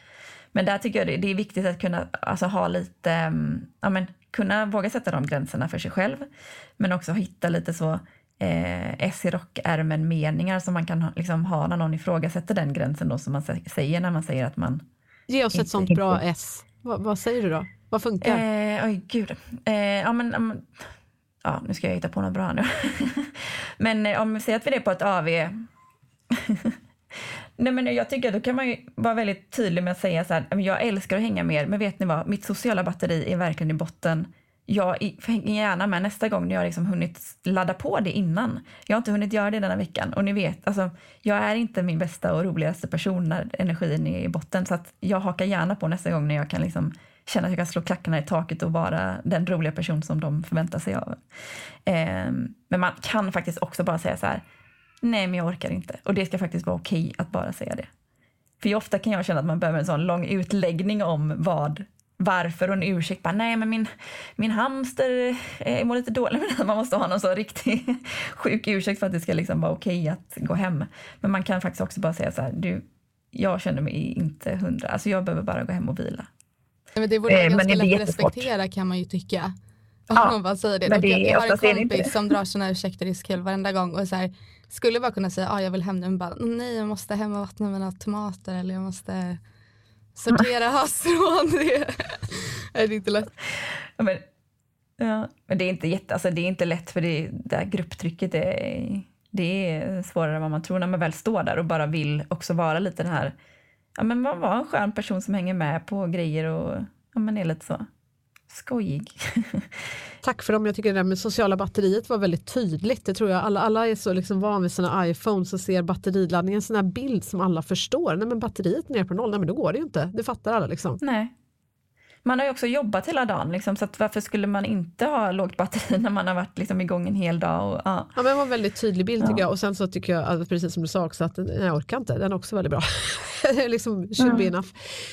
Men där tycker jag det, det är viktigt att kunna alltså, ha lite, mm, ja, men, kunna våga sätta de gränserna för sig själv. Men också hitta lite så eh, S i rockärmen meningar som man kan liksom, ha när någon ifrågasätter den gränsen då som man säger när man säger att man... Ge oss ett sånt inte... bra S. Va, vad säger du då? Vad funkar? Eh, oj, gud. Eh, ja, men, um, ja, nu ska jag hitta på något bra nu. men eh, om vi säger att vi är på ett AV Nej, men jag tycker att då kan man ju vara väldigt tydlig med att säga så här, jag älskar att hänga med er, men vet ni vad, mitt sociala batteri är verkligen i botten. Jag hänger gärna med nästa gång när jag liksom hunnit ladda på det innan. Jag har inte hunnit göra det denna veckan och ni vet, alltså, jag är inte min bästa och roligaste person när energin är i botten så att jag hakar gärna på nästa gång när jag kan liksom känna att jag kan slå klackarna i taket och vara den roliga person som de förväntar sig av. Eh, men man kan faktiskt också bara säga så här, nej men jag orkar inte. Och det ska faktiskt vara okej att bara säga det. För ofta kan jag känna att man behöver en sån lång utläggning om vad, varför och en ursäkt. Bara, nej men min, min hamster eh, mår lite dåligt. Man måste ha någon så riktig sjuk ursäkt för att det ska liksom vara okej att gå hem. Men man kan faktiskt också bara säga så här, du, jag känner mig inte hundra, alltså jag behöver bara gå hem och vila. Men det vore eh, ganska lätt att respektera kan man ju tycka. Ja, hon bara säger det. Men det jag har en kompis som drar såna ursäkter i kul varenda gång och så här, skulle bara kunna säga att ah, jag vill hem nu, men bara nej jag måste hem och vattna mina tomater eller jag måste sortera havsrån. det är inte lätt. Ja, men, ja, men det är inte jätte, alltså det är inte lätt för det, det här grupptrycket är, det är svårare än vad man tror när man väl står där och bara vill också vara lite den här, ja men man var en skön person som hänger med på grejer och ja men är lite så skojig. Tack för dem. Jag tycker det där med sociala batteriet var väldigt tydligt. Det tror jag alla, alla är så liksom van vid sina iPhones och ser batteriladdningen, en sån här bild som alla förstår. Nej men batteriet ner på noll, nej men då går det ju inte. Det fattar alla liksom. Nej. Man har ju också jobbat hela dagen, liksom, så varför skulle man inte ha lågt batteri när man har varit liksom, igång en hel dag? Och, ja. ja, men det var en väldigt tydlig bild tycker ja. jag. Och sen så tycker jag, precis som du sa också, att jag orkar inte. Den är också väldigt bra. liksom should mm. be enough.